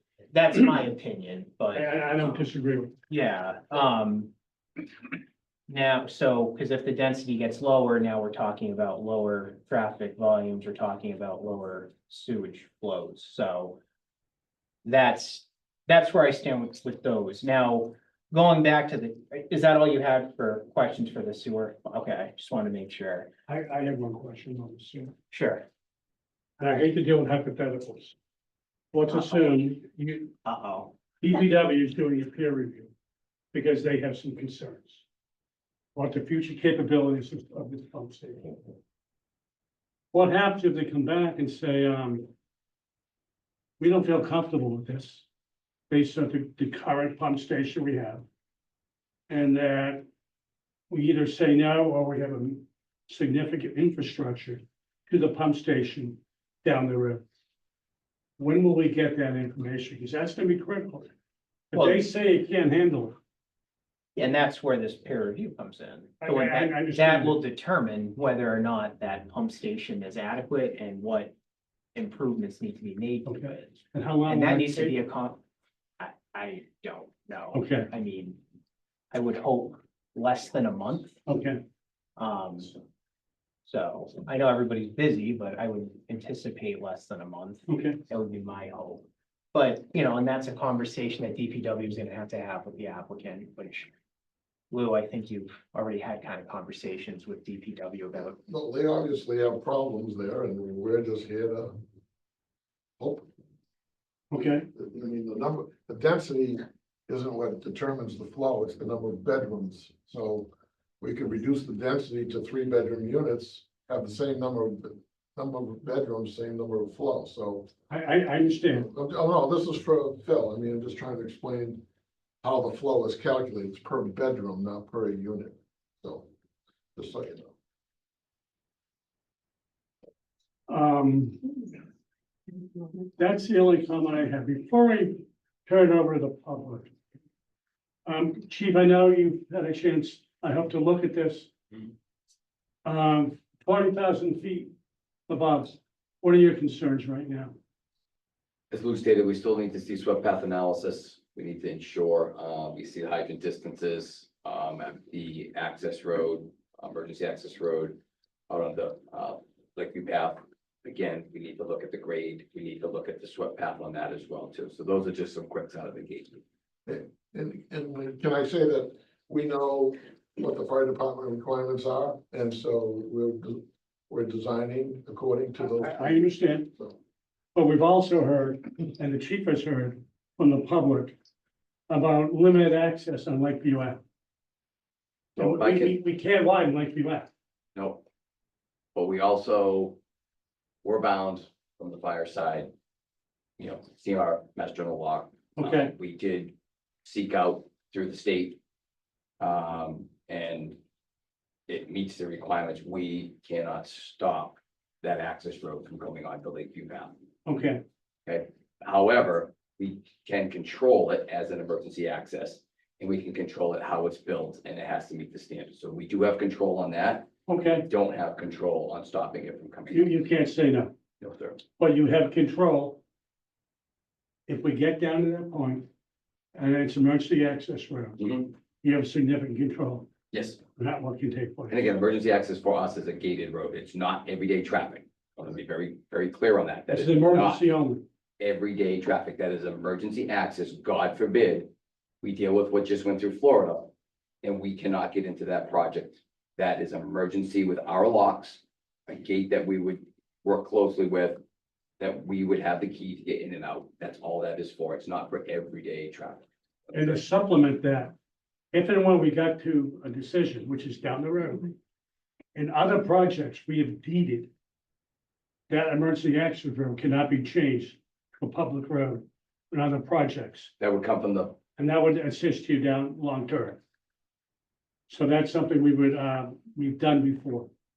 that's my opinion, I, but, I I don't disagree with, yeah, um. Now, so, because if the density gets lower, now we're talking about lower traffic volumes, we're talking about lower sewage flows, so. That's, that's where I stand with, with those. Now, going back to the, is that all you had for questions for the sewer? Okay, just wanted to make sure. I, I have one question on this, yeah. Sure. and I hate to deal with hypotheticals. Let's assume you, Uh-oh. DPW is doing a peer review because they have some concerns. What the future capabilities of- of this pump station? What happens if they come back and say, um, we don't feel comfortable with this based on the, the current pump station we have? And that we either say no or we have a significant infrastructure to the pump station down the road. When will we get that information? Because that's gonna be critical. If Well- they say you can't handle And that's where this peer review comes in. I- So when I- I that- That understand. will determine whether or not that pump station is adequate and what improvements need to be made to Okay. Um, it. it, and how long? And will that needs to take? be a con, I, I don't know. Okay, I mean, I would hope less than a month. okay, Um, so I know everybody's busy, but I would anticipate less than a month. okay, That would be my hope. But, you know, and that's a conversation that DPW is gonna have to have with the applicant, which. Lou, I think you've already had kind of conversations with DPW about, No, they obviously have problems there and we're just here to. Hope, okay, I mean, the number, the density isn't what determines the flow, it's the number of bedrooms. So we could reduce the density to three bedroom units, have the same number of, number of bedrooms, same number of flow, so. I, I, I understand, Oh, no, this is for Phil, I mean, I'm just trying to explain how the flow is calculated, it's per bedroom, not per unit, so, just so you know. um. That's the only comment I have, before I turn it over to the public. Um, chief, I know you've had a chance, I hope to look at this. Um, forty thousand feet above, what are your concerns right now? As Lou stated, we still need to see swept path analysis. We need to ensure, uh, we see the hydrant distances, um, at the access road, emergency access road. Out on the, uh, Lakeview path. Again, we need to look at the grade. We need to look at the swept path on that as well too. So those are just some quicks out of the gate. And, and we- can I say that we know what the fire department requirements are, and so we're, de- we're designing according to those. I, I understand, So, But we've also heard, and the chief has heard from the public about limited access on Lakeview Ave. So we, we- we can't widen Lakeview Ave. No. But we also, we're bound from the fire side. You know, see our master general law, Okay, Um, We did seek out through the state. Um, and it meets the requirements. We cannot stop that access road from going on to Lakeview Path. okay, However, we can control it as an emergency access and we can control it how it's built and it has to meet the standards. So we do have control on that. okay. We Don't have control on stopping it from coming. You, you can't say no, No, sir. but you have control. If we get down to that point, and it's emergency access road, Mhm. you have significant control, Yes. not what can take place. And again, emergency access for us is a gated road. It's not everyday traffic. I want to be very, very clear on that. That It's is an not- emergency only, everyday traffic that is emergency access, God forbid. We deal with what just went through Florida and we cannot get into that project. That is emergency with our locks, a gate that we would work closely with. That we would have the key to get in and out. That's all that is for. It's not for everyday traffic. and to supplement that, if and when we got to a decision, which is down the road. In other projects, we have deeded. That emergency access road cannot be changed to a public road in other projects, That would come from the, and that would assist you down long term. So that's something we would, uh, we've done before.